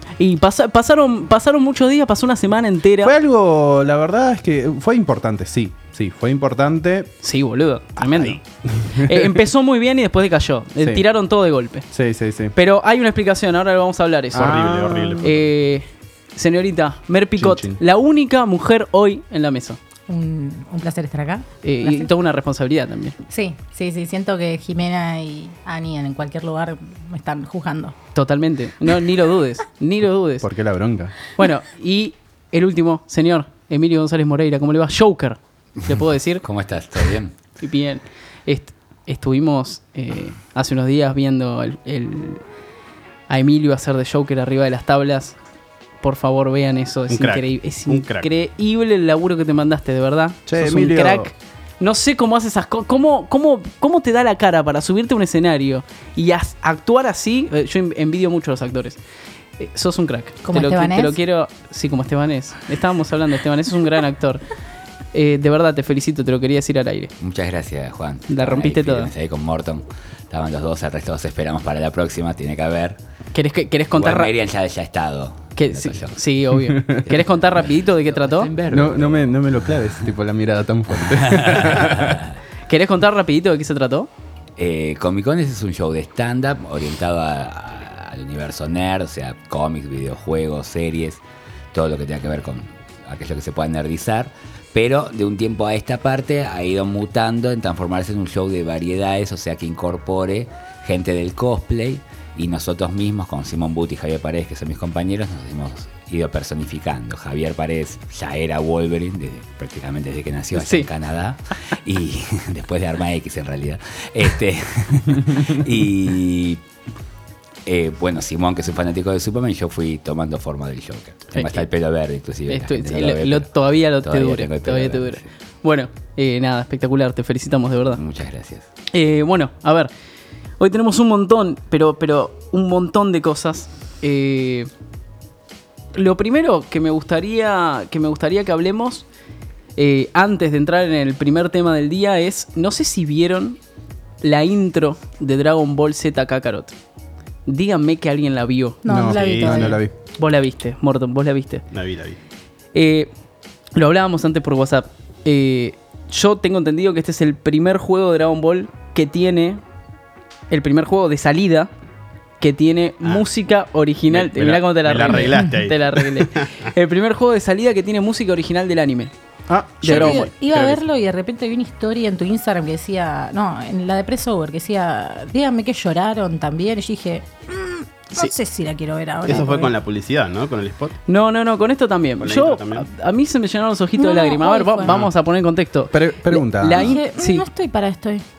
Y pasa- pasaron, pasaron muchos días, pasó una semana entera. Fue algo, la verdad es que fue importante, sí. Sí, fue importante. Sí, boludo, tremendo. Eh, empezó muy bien y después decayó. Eh, Sí. Tiraron todo de golpe. Sí, sí, sí. Pero hay una explicación, ahora le vamos a hablar eso. horrible, horrible. Eh, señorita, Mer Picot, Chin, chin. la única mujer hoy en la mesa. Un, un placer estar acá. Eh, y toda una responsabilidad también. Sí, sí, sí. Siento que Jimena y Ani en cualquier lugar me están juzgando. Totalmente. No, ni lo dudes, ni lo dudes. ¿Por qué la bronca? Bueno, y el último, señor Emilio González Moreira, ¿cómo le va? Joker, ¿le puedo decir? ¿Cómo estás? ¿Todo bien? Y Bien. Est- estuvimos eh, hace unos días viendo el, el- a Emilio hacer de Joker arriba de las tablas. Por favor, vean eso. Es increíble. Es increíble el laburo que te mandaste, de verdad. Che, Sos Emilio. un crack. No sé cómo haces esas cosas. ¿Cómo, cómo, ¿Cómo te da la cara para subirte a un escenario y as- actuar así? Eh, Yo en- envidio mucho a los actores. Eh, sos un crack. ¿Como te lo, Estebanés? te lo quiero. Sí, como Estebanés. Estábamos hablando de Estebanés, es un gran actor. Eh, de verdad, te felicito, te lo quería decir al aire. Muchas gracias, Juan. La rompiste ahí toda. firmes Ahí con Morton. Estaban los dos, el resto los esperamos para la próxima. Tiene que haber. ¿Querés, que- querés contar Igual Miriam ya, ya ha estado. que- sí, sí, obvio. ¿Querés contar rapidito de qué trató? No, no, me, no me lo claves, tipo la mirada tan fuerte. ¿Querés contar rapidito de qué se trató? Eh, Comic Con es un show de stand-up orientado a- a- al universo nerd, o sea, cómics, videojuegos, series, todo lo que tenga que ver con aquello que se pueda nerdizar. Pero de un tiempo a esta parte ha ido mutando en transformarse en un show de variedades, o sea, que incorpore gente del cosplay y nosotros mismos, con Simón Butt y Javier Paredes, que son mis compañeros, nos hemos ido personificando. Javier Paredes ya era Wolverine desde- prácticamente desde que nació allá Sí. en Canadá y después de Arma X en realidad. Este y eh, bueno, Simón, que es un fanático de Superman, yo fui tomando forma del Joker. Además está el pelo verde, inclusive. la Esto- gente no lo- lo ve, lo- pero todavía lo todavía te tengo pelo Todavía te. Bueno, eh, nada, espectacular. Te felicitamos de verdad. Muchas gracias. Eh, bueno, a ver. Hoy tenemos un montón, pero, pero un montón de cosas. Eh, lo primero que me gustaría que, me gustaría que hablemos eh, antes de entrar en el primer tema del día es, no sé si vieron la intro de Dragon Ball Z Kakarot. Díganme que alguien la vio. No, no, la vi sí, no, todavía. no la vi. Vos la viste, Morton, vos la viste. La vi, la vi. Eh, lo hablábamos antes por WhatsApp. Eh, yo tengo entendido que este es el primer juego de Dragon Ball que tiene. El primer juego de salida que tiene Ah. música original. Me- me Mirá la- cómo te la me la arreglé. arreglaste ahí. Te la arreglé. el primer juego de salida que tiene música original del anime. Ah, De Yo Dragon iba, a que verlo y de repente vi una historia en tu Instagram que decía, no, en la de Pressover, que decía, díganme que lloraron también. Y yo dije, "Mm, no Sí. sé si la quiero ver ahora. Eso fue porque- con la publicidad, ¿no? Con el spot. No, no, no, con esto también. Con la Yo, también. a, a mí se me llenaron los ojitos No, de lágrimas. A ver, va- vamos a poner en contexto. Pre- pregunta. La Dije, "Mm, sí. no estoy para esto.